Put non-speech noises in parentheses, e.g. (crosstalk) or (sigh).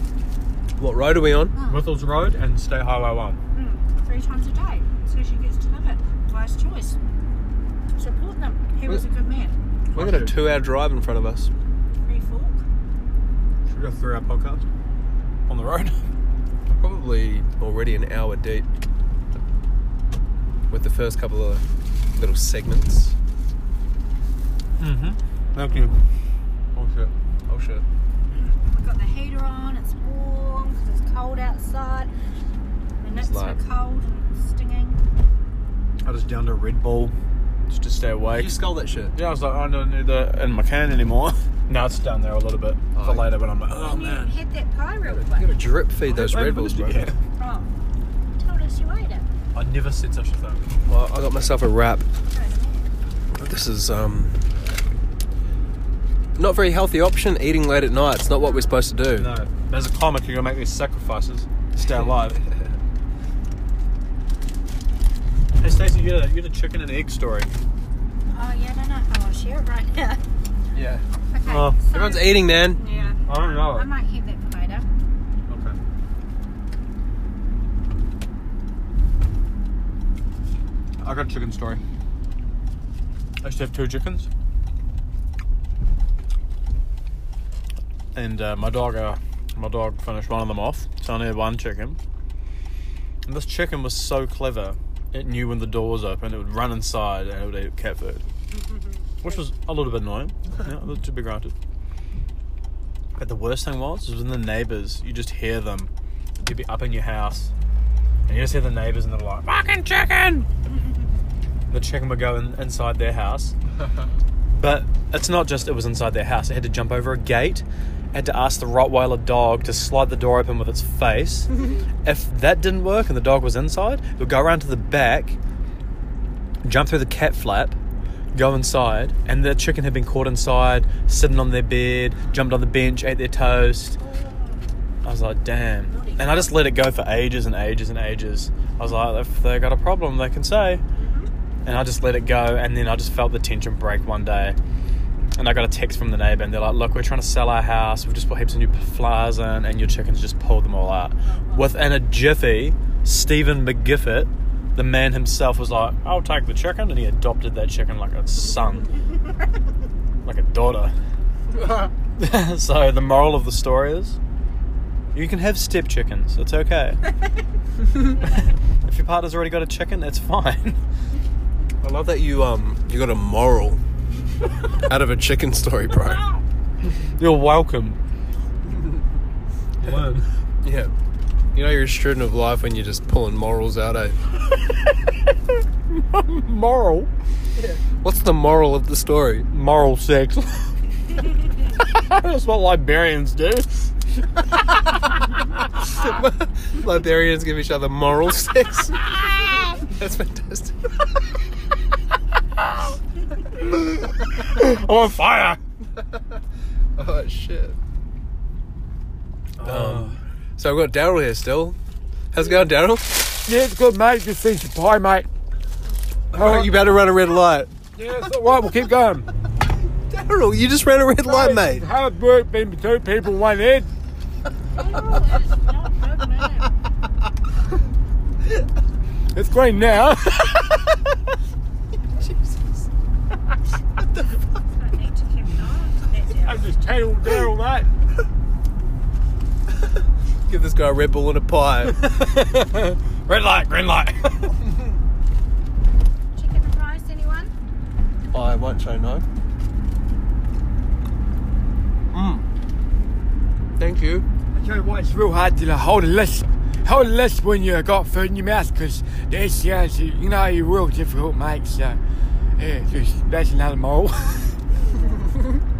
what road are we on? Hmm. Withels Road and State Highway 1. Mm, three times a day. So she gets delivered. Wise choice. Support them. He was a good man. We've got a two hour drive in front of us. Free fork. Should we go through our podcast? On the road? We're probably already an hour deep with the first couple of little segments. Mm-hmm. Thank you. Oh shit. Oh shit. We've got the heater on. It's warm because it's cold outside. The nips are like- cold and stinging. I just downed a Red Bull just to stay awake. You skull that shit. yeah, I was like, "Oh, I don't need that in my can anymore. (laughs) now it's down there a little bit Oh, for later, but I'm like, And oh man. you had that pie real You gotta quick. drip feed those Red Bulls, bro. Yeah. Oh, you told us you ate it. I never said such a thing. Well, I got myself a wrap. Right there. This is um not very healthy option. Eating late at night. It's not what we're supposed to do. No, as a comic, you're gonna make these sacrifices to (laughs) stay alive. hey, Stacey, you had, a, you had a chicken and egg story. Oh, yeah, I don't know if I want to share it right now. (laughs) Yeah. Okay. Oh, so- Everyone's (laughs) eating, man. Yeah. I don't know. I might have that for later. okay. I got a chicken story. I used to have two chickens. And uh, my dog, uh, my dog finished one of them off, so I only had one chicken. And this chicken was so clever; it knew when the door was open, it would run inside and it would eat cat food, which was a little bit annoying, yeah, but to be granted. But the worst thing was, was when the neighbours, you just hear them. You'd be up in your house, And you just hear the neighbors and they're like, fucking chicken! (laughs) the chicken would go in, inside their house. But it's not just it was inside their house. It had to jump over a gate. It had to ask the Rottweiler dog to slide the door open with its face. if that didn't work and the dog was inside, it would go around to the back, jump through the cat flap, go inside, and the chicken had been caught inside, sitting on their bed, jumped on the bench, ate their toast. I was like, damn. And I just let it go for ages and ages and ages. I was like, if they got a problem, they can say. And I just let it go, and then I just felt the tension break one day. And I got a text from the neighbor, and they're like, look, we're trying to sell our house. We've just put heaps of new flowers in, and your chickens just pulled them all out. Within a jiffy, Stephen McGiffett, the man himself, was like, I'll take the chicken. And he adopted that chicken like a son, like a daughter. (laughs) so the moral of the story is you can have step chickens. It's okay. (laughs) if your partner's already got a chicken, it's fine. (laughs) I love that you um you got (laughs) a moral out of a chicken story, bro. You're welcome. Yeah. You know you're a student of life when you're just pulling morals out, eh? Moral. What's the moral of the story? Moral sex. (laughs) That's what librarians do. Liberians give each other moral (laughs) sex. That's fantastic. I'm on fire. (laughs) Oh shit. Um, so I've got Daryl here still. How's it going, Daryl? Yeah, it's good, mate. Good seeing you pie, mate. Oh, you better run a red light. Yeah, it's all right. We'll keep going. Daryl, you just ran a red light, mate. It's hard work being two people, one head. It's green (laughs) now. I just channeled Daryl, mate. Give this guy a Red Bull and a (laughs) pie. Red light, green light. (laughs) Chicken and rice, anyone? I won't show no. Mm. Thank you. I tell you what, it's real hard to hold a list. Hold a list when you got food in your mouth, because that's, yeah, so, you know, you're real difficult, mate. So, yeah, just, that's another moral.